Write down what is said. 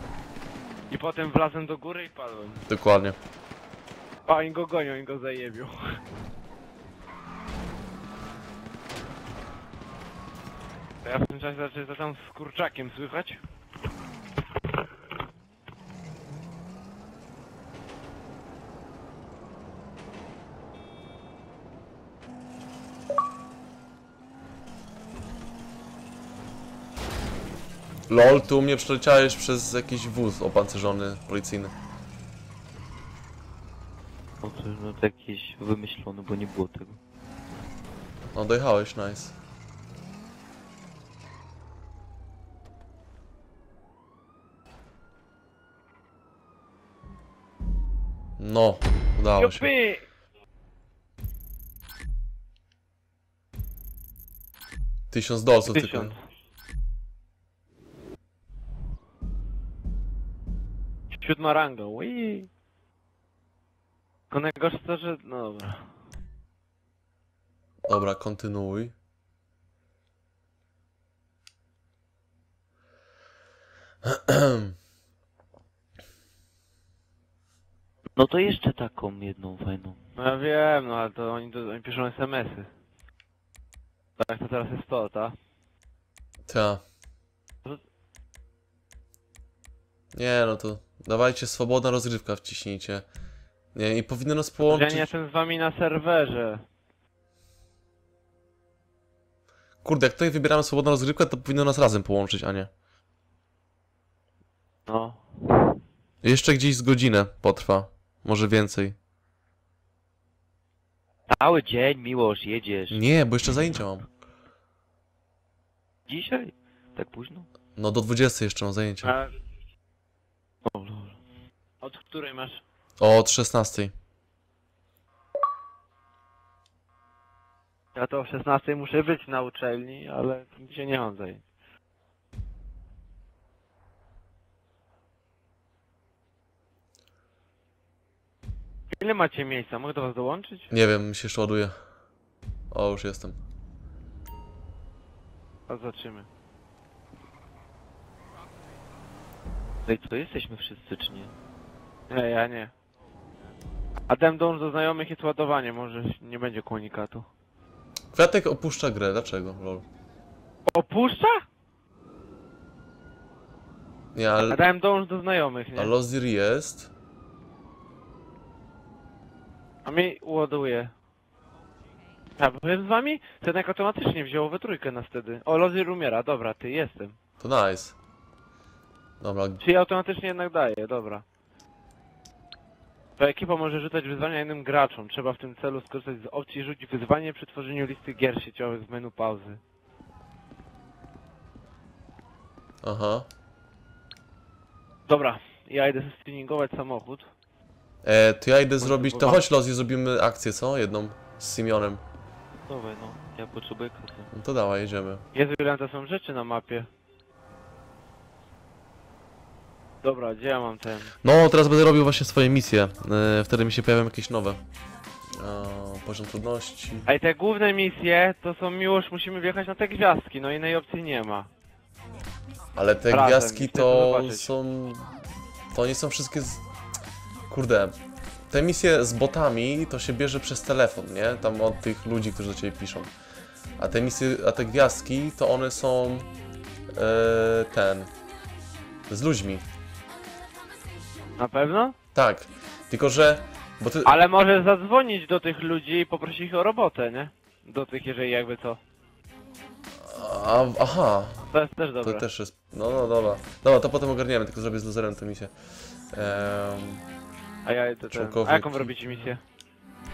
I potem wlazłem do góry i padłem. dokładnie. A oni go gonią, oni go zajebią. Ja w tym czasie zaczę tam z kurczakiem słychać? LOL, tu u mnie przeleciałeś przez jakiś wóz opancerzony policyjny. No to no, to jakieś wymyślone, bo nie było tego. No, dojechałeś, nice. No, udało się. Tysiąc dolców tylko. Siódma ranga, ui. Tylko najgorsze to, że... No dobra. Dobra, kontynuuj. No to jeszcze taką jedną fajną. No ja wiem, no ale to oni, to, oni piszą SMS-y. Tak, to teraz jest to, ta? Ta. Nie, no to dawajcie swobodna rozgrywka wciśnijcie. Nie, i powinno nas Ja połączyć. nie jestem z wami na serwerze. Kurde, jak tutaj wybieramy swobodną rozgrywkę, to powinno nas razem połączyć, a nie. No. Jeszcze gdzieś z godzinę potrwa. Może więcej. Cały dzień, Miłosz, jedziesz. Nie, bo jeszcze zajęcia mam. Dzisiaj? Tak późno? No do 20 jeszcze mam zajęcia. A O, lol. od której masz? O, od 16. Ja to o 16 muszę być na uczelni, ale dzisiaj nie mam zajęć. Ile macie miejsca? Mogę do was dołączyć? Nie wiem, mi się jeszcze ładuje. O, już jestem. A zobaczymy. No i co, jesteśmy wszyscy, czy nie? Nie, ja nie. Adem dąż do znajomych jest ładowanie, może nie będzie komunikatu. Kwiatek opuszcza grę, dlaczego? Lol. Opuszcza? Nie, ale, Adem dąż do znajomych, nie? a Lozir jest. A mi ładuje. A, byłem z wami? To jednak automatycznie wziął we trójkę nas wtedy. O, Lozir umiera, dobra, ty jestem. To nice. Dobra, Czyli automatycznie jednak daje, dobra. To ekipa może rzucać wyzwania innym graczom. Trzeba w tym celu skorzystać z opcji rzuć wyzwanie przy tworzeniu listy gier sieciowych z menu pauzy. aha. Dobra, ja idę stuningować samochód. E, to ja idę zrobić, to chodź Lozir, zrobimy akcję, co? Jedną z Simionem. Dawaj, no. Ja potrzebuję kasy. No to dawaj, jedziemy. Jezu, ile to są rzeczy na mapie. Dobra, gdzie ja mam ten? No, teraz będę robił właśnie swoje misje. E, wtedy mi się pojawią jakieś nowe. E, poziom trudności. Ej, te główne misje to są miłość, musimy wjechać na te gwiazdki, no innej opcji nie ma. Ale te Razem, gwiazdki chcę to to zobaczyć. są... To nie są wszystkie z... Kurde. Te misje z botami to się bierze przez telefon, nie? Tam od tych ludzi, którzy do ciebie piszą. A te misje, a te gwiazdki to one są... E, ten... Z ludźmi. Na pewno? Tak. Tylko, że... Bo ty... Ale możesz zadzwonić do tych ludzi i poprosić ich o robotę, nie? Do tych, jeżeli jakby co. A, aha. To jest też To dobre. też jest... No, no, dobra. Dobra, to potem ogarniemy, tylko zrobię z luzerem tę misję. Ehm, A ja idę ten. A jaką wy robicie misję?